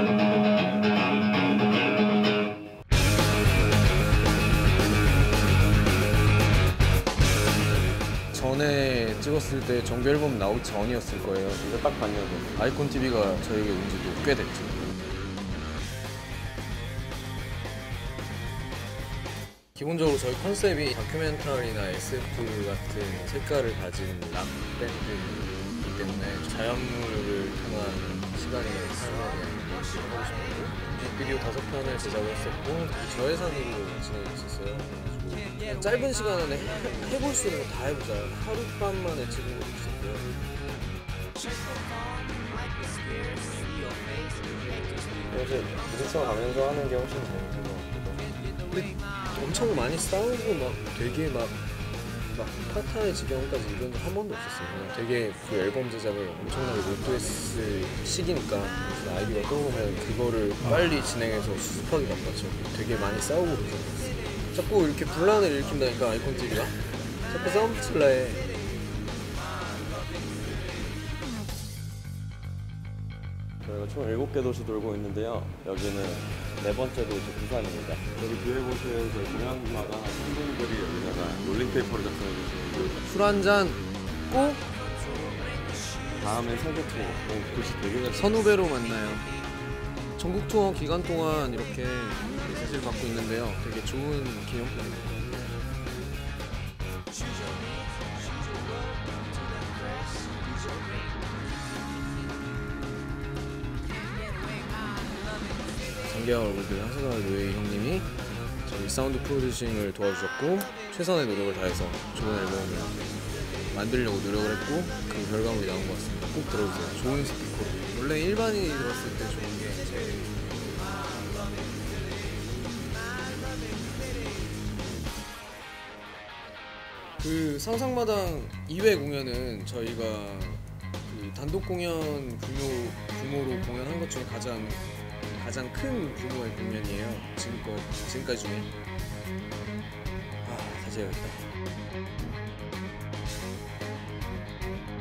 전에 찍었을 때 정규 앨범 나오기 전이었을 거예요. 이거 딱 봤냐고. 아이콘 TV가 저에게 온 지도 꽤 됐죠. 기본적으로 저희 컨셉이 다큐멘터리나 SF 같은 색깔을 가진 락 밴드이기 때문에 자연물을 통한 시간이 사용하는 것을 하고 싶었고 뮤직비디오 다섯 편을 제작을 했었고 저예산으로 진행했었어요. 짧은 시간 안에 해- 해볼 수 있는 거 다 해보자. 하룻밤 만에 찍은 것도 있었고요. 요새 부딪혀 가면서 하는 게 훨씬 재밌는 것 같기도. 엄청 많이 싸우고 막 되게 막, 막 파타의 지경까지 이런 적 한 번도 없었어요. 그냥 되게 그 앨범 제작을 엄청나게 몰두했을 시기니까 무슨 아이디어가 떠오르면 그거를 빨리 진행해서 수습하기 바빴죠. 되게 많이 싸우고 그랬어요. 자꾸 이렇게 분란을 일으킨다니까 아이콘 TV가 자꾸 싸움 붙일라 해. 저희가 총 7개 도시 돌고 있는데요. 여기는 네 번째 도시 부산입니다. 여기 뒤에 보시면 저희 고향마다 선생님들이 여기다가 롤링페이퍼를 작성해 주시고 술 한잔 꼭 다음엔 세계 투어. 어, 도시 되게 잘 선후배로 만나요. 전국 투어 기간 동안 이렇게 메시지를 받고 있는데요. 되게 좋은 기념품입니다. 장기하 얼굴들 하수가 노예 형님이 저희 사운드 프로듀싱을 도와주셨고 최선의 노력을 다해서 좋은 앨범을 만들려고 노력을 했고 그 결과물이 나온 것 같습니다. 꼭 들어주세요. 좋은 스피커로. 원래 일반인이 들었을 때 좋은 게 제일 그 상상마당 2회 공연은 저희가 그 단독 공연 규모 규모로 공연한 것 중에 가장 가장 큰 규모의 공연이에요. 지금껏 지금까지 중에 아 다시 해야겠다.